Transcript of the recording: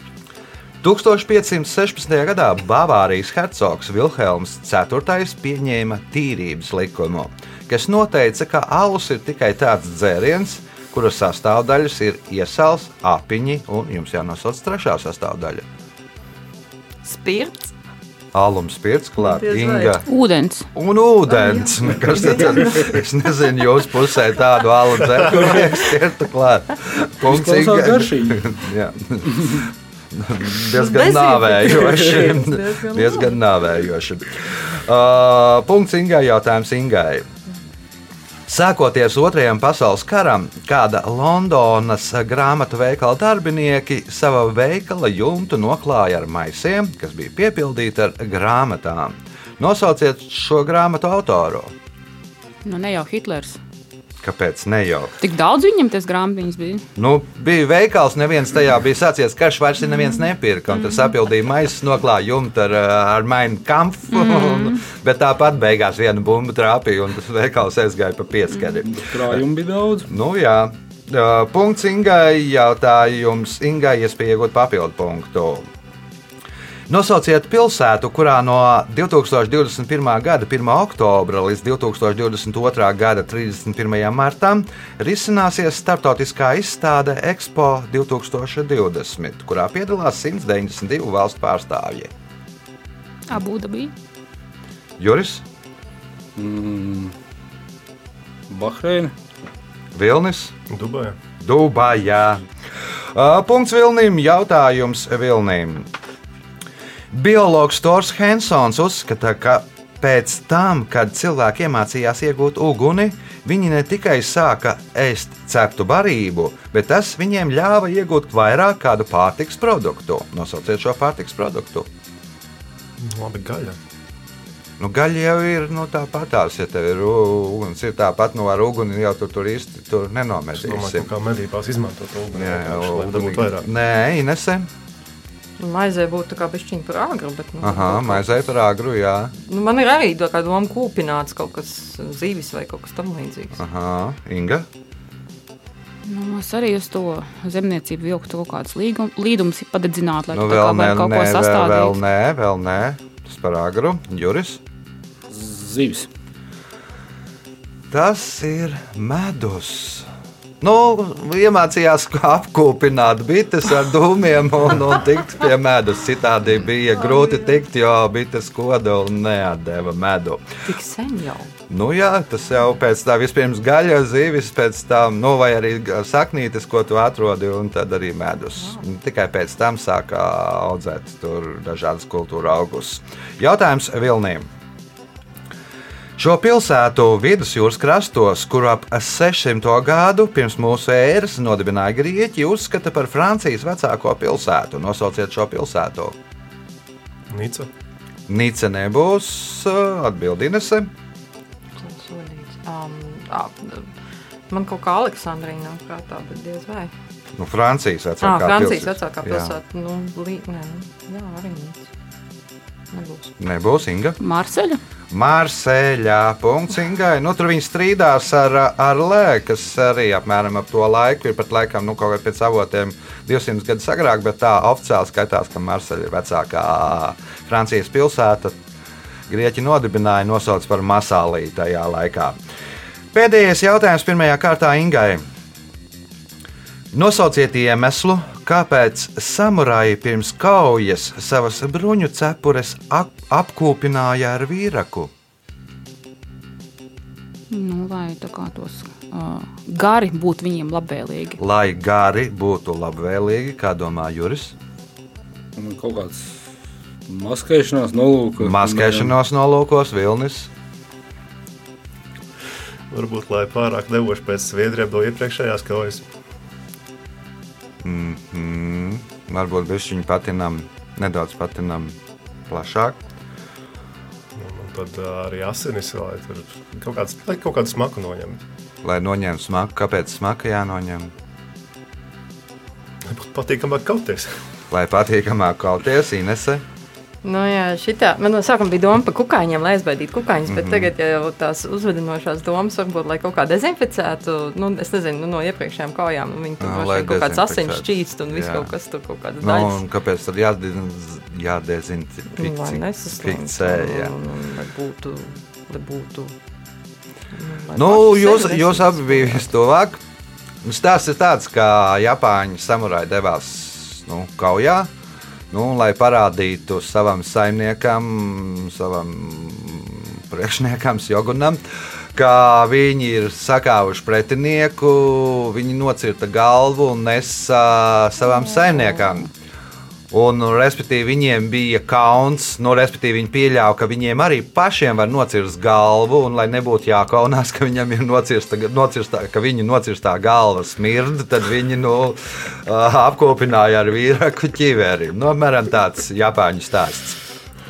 1516. gadā Bavārijas hercogs Vilhelms IV pieņēma tīrības likumu, kas noteica, ka alus ir tikai tāds dzēriens, kuras sastāvdaļas ir iesāls, apiņi un jums jānosauc trešā sastāvdaļa. Spirts. Alums, spirts, klāt, Inga. Ūdens. Un ūdens. Kas tad, tad es nezinu, jūs pusē tādu alu dzēru, spirtu klāt. Punkts Inga. diezgan Dezinfekcijas. nāvējoši. Diezgan diezgan nāvējoši. Uh, punkts Ingai, jautājums Ingai. Sākoties otrajam pasaules karam, kāda Londonas grāmatu veikala darbinieki sava veikala jumtu noklāja ar maisiem, kas bija piepildīti ar grāmatām. Nosauciet šo grāmatu autoru. Nu, ne jau Hitlers. Kāpēc ne jau? Tik daudz viņam tas grāmatiņas bija. Nu, bija veikals, neviens tajā bija sācies karš, vairs neviens nepirka. un Tas apildīja maisus, noklāja jumtu ar, ar mainu kamfu. Mm. Bet tāpat beigās viena bumba trāpīja un tas veikals aizgāja pa pieskari. Krājumi bija daudz. Nu, jā. Uh, Punkts Ingai. Jautājums Ingai, iespēja iegūt papildu punktu. Nosauciet pilsētu, kurā no 2021. gada 1. oktobra līdz 2022. gada 31. martam risināsies starptautiskā izstāde Expo 2020, kurā piedalās 192 valstu pārstāvji. Abu dabī. Juris, Mm. Bahreina. Vilnis, Dubajā. Dubajā. Uh, Punkts Vilnim. Jautājums Vilnim. Biologs Tors Hensons uzskata, ka pēc tam, kad cilvēki iemācījās iegūt uguni, viņi ne tikai sāka ēst ceptu barību, bet tas viņiem ļāva iegūt vairāk kādu pārtiks produktu. Nosauciet šo pārtiks produktu. Labi, gaļa. Nu, gaļa jau ir nu, tāpatās, ja tev ir uguns, ir tāpat no ar uguni jau tur, tur īsti tur Es domāju, kā medībās izmantot uguni. Jā, vienkārši, jau lai dabūtu vairāk. Nē, Inese. Maizē būtu kā pišķiņa par agru, bet, nu, Aha, kaut- maizē par agru, jā. nu, man ir arī tā kā doma kūpināts kaut kas zīvis vai kaut kas tam līdzīgs. Aha, Inga. Nu, es arī uz to zemniecību vilku kaut kādas līdumus padedzināt, lai Nu, tā kā nē, var kaut nē, ko vēl, vēl nē, vēl nē. Tas par agru. Juris. Zivis. Tas ir medus. Nu, iemācījās kā apkūpināt bites ar dūmiem un, un tikt pie medus. Citādi bija grūti tikt, jo bites kodola neatdeva medu. Tik sen jau. Nu, jā, tas jau pēc tam vispirms gaļa, zivis, pēc tam, nu, vai arī saknītes, ko tu atrodi, un tad arī medus. Un Tikai pēc tam sāka audzēt tur dažādas kultūra augus. Jautājums Vilniem. Šo pilsētu vidusjūras krastos, kur ap 600 gadu pirms mūsu ēras nodibināja Grieķi, uzskata par Francijas vecāko pilsētu. Nosauciet šo pilsētu. Nica. Nīca nebūs atbildinese. Sodīts. Um, man kaut kā Aleksandrija nav prātā, bet diez vai. Nu, Francijas Ah, vecākā Francijas pilsēta. vecākā pilsēta. Nu, lī, nē, nu, jā, arī. Nebūs. Nebūs Inga. Marseļa? Marseļā. Punkts. Nu, tur viņi strīdās ar, ar Lē, kas arī apmēram ap to laiku ir pat laikam nu, kaut kā pēc avotiem 200 gadus agrāk, bet tā oficiāli skatās, ka Marseļa ir vecākā Francijas pilsēta. Grieķi nodibināja nosauc par Masālī tajā laikā. Pēdējais jautājums pirmajā kārtā Ingai. Nosauciet iemeslu, kāpēc samuraji pirms kaujas savas bruņu cepures ap apkūpināja ar vīraku. Nu, lai tā kā tos uh, gari būtu viņiem labvēlīgi. Lai gari būtu labvēlīgi, kā domā Juris. Un Kaut kāds maskēšanās nolūks. Maskēšanos nolūkos Vilnis. Varbūt, lai pārāk devoši pēc sviedriem no iepriekšējās kaujas. Mm, varbūt viņi patinam, nedaudz patinam plašāk. Un, un tad arī asinis, lai tur kaut kāds, lai kaut kādu smaku noņemt. Lai noņemtu smaku, kāpēc smaka jānoņem? Lai būtu patīkamāk kauties. Lai patīkamāk kauties, Inese. Nu, jā, šitā, man no sākuma bija doma par kukaiņiem, lai aizbaidītu kukaiņus, Mhm. bet mm -hmm. tagad ja jau tās uzvedinošās domas varbūt, lai kaut kā dezinficētu, nu, es nezinu, nu, no iepriekšējām kājām, nu, viņi tur droši kaut kāds dezinficētu. šķīst un viss kaut kas tur kaut kādas Nu, daļas. un kāpēc tad jāde- Nu, jādezinficē? nesaslimtu, jā. un, lai būtu, lai būtu. lai Nu, jūs, jūs abi bijāt vistuvāk. Nu, Stāsts ir tāds, ka Japāņu samurāji devās nu, kaujā, nu, lai parādītu savam saimniekam, savam priekšniekam, Jogunam, ka viņi ir sakāvuši pretinieku, viņi nocirta galvu un nesa savam saimniekam. Un, respektīvi, viņiem bija kauns, nu, respektīvi, viņi pieļāva, ka viņiem arī pašiem var nocirst galvu, un lai nebūtu jākaunās, ka viņam ir nocirsta, nocirstā, ka viņa nocirstā galva smirda, tad viņi nu, apkopināja ar vīraku ķiveri. Nu, apmēram tāds Japāņu stāsts.